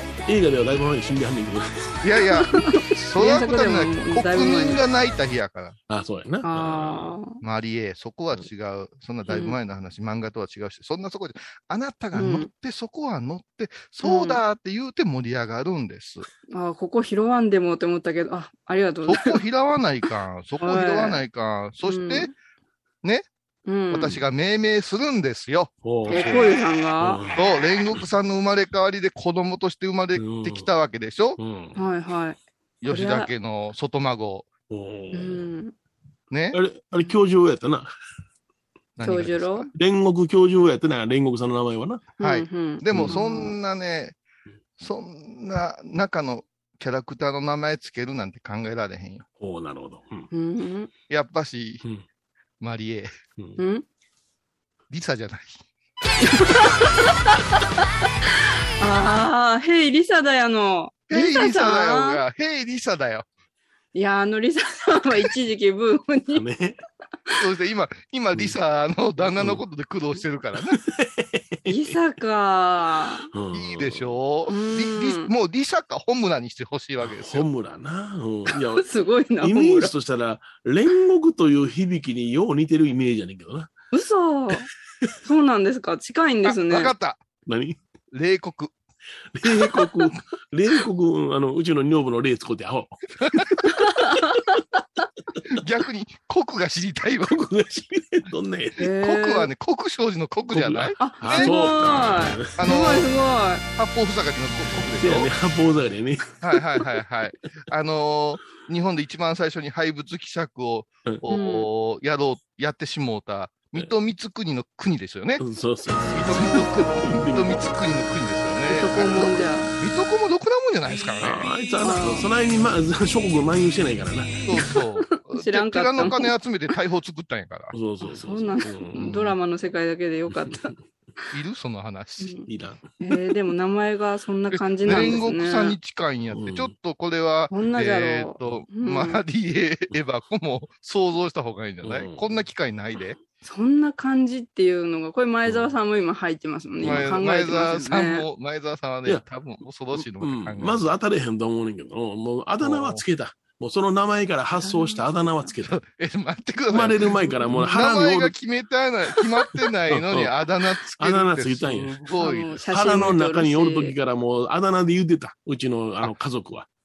映画ではだいぶ前に死んではんねんけど。いやい や、それはこと原作はでない。もだいぶ国前民が泣いた日やから。あそうやな。ああ。マリエ、そこは違う。そんなだいぶ前の話、漫画とは違うし、そんなそこで、あなたが乗って、そこは乗って、そうだーって言うて盛り上がるんです。あーここ拾わんでもって思ったけど、あ、ありがとうございそこ拾わないかん、そこ拾わないかん。そして、ます。うん、私が命名するんですよ。おおえ、こういうさんが、と、煉獄さんの生まれ変わりで子供として生まれてきたわけでしょ、うん。うんはいはい。ん吉田家の外孫。おうーん。ねあれ、あれ、教授やったな。何長がです寿か郎煉獄教授やったな、煉獄さんの名前はな。はいうんうん、でも、うんそんなね、そんな中のキャラクターの名前つけるなんて考えられへんよ。おおなるほど。うんうん。やっぱし、うんマリエ、うんうん。リサじゃない。ああ、ヘイ、リサだやの。ヘイリサリサだよさんが、ヘイリサだよ。いや、あのリサさんは一時期ブームに。ね。そして今、今、うんリサの旦那のことで苦労してるからね。リサか。うんいいでしょう、うんリリもうリサか本村にしてほしいわけですよ。本村な。うんい や、すごいな、イメージほらとしたら、煉獄という響きによう似てるイメージやねんけどな。嘘。そうなんですか。近いんあですね。わかった。何冷酷。冷 酷、冷酷、あの、うちの女房の霊使って、アホ。逆に、酷が知りたいわ。僕が知りどんなやつへー酷はね、酷少女の酷じゃないあ、あすごそうい。あすの、ごいすごい。八方塞がりの酷でせしょやね、八方坂でね。はいはいはいはい。あのー日本で一番最初に廃仏希釈を、うんおやろう、やってしもうた、水戸光国の国ですよね。うんそうそう。水戸光国、水戸光国の国ですよね。そこもじゃ水戸黄門もろくなもんじゃないですからね。あいつはな、そないに、ま、諸国漫遊してないからな。そうそ う。知らんかった寺の金集めて大砲作ったんやから。そうそうそう。そうなんだんドラマの世界だけでよかった。 いるそのう話。んいらん。えーでも名前がそんな感じなんで煉す獄さんにね。近いんやって、うんちょっとこれは、こんなじゃろうえーっと、うんマーディエ・エバコも想像した方がいいんじゃない、うんこんな機会ないで。そんな感じっていうのが、これ前澤さんも今入ってますもんね。今前考えて前ま澤すさよんね。も、前澤さんはいねや、多分恐ろしいのうが考えんてる、まず当たれへんと思うねんけど、もうあだ名はつけた。もうその名前から発想したあだ名はつけ た。え、待ってください。生まれる前からもう名腹の前折がる決めたない、決まってないのうにんあだ名つけるあだ名ってついたんやすごいあのです。写真腹の中におる見て時からもうあだ名で言ってた。うちのあの家族は。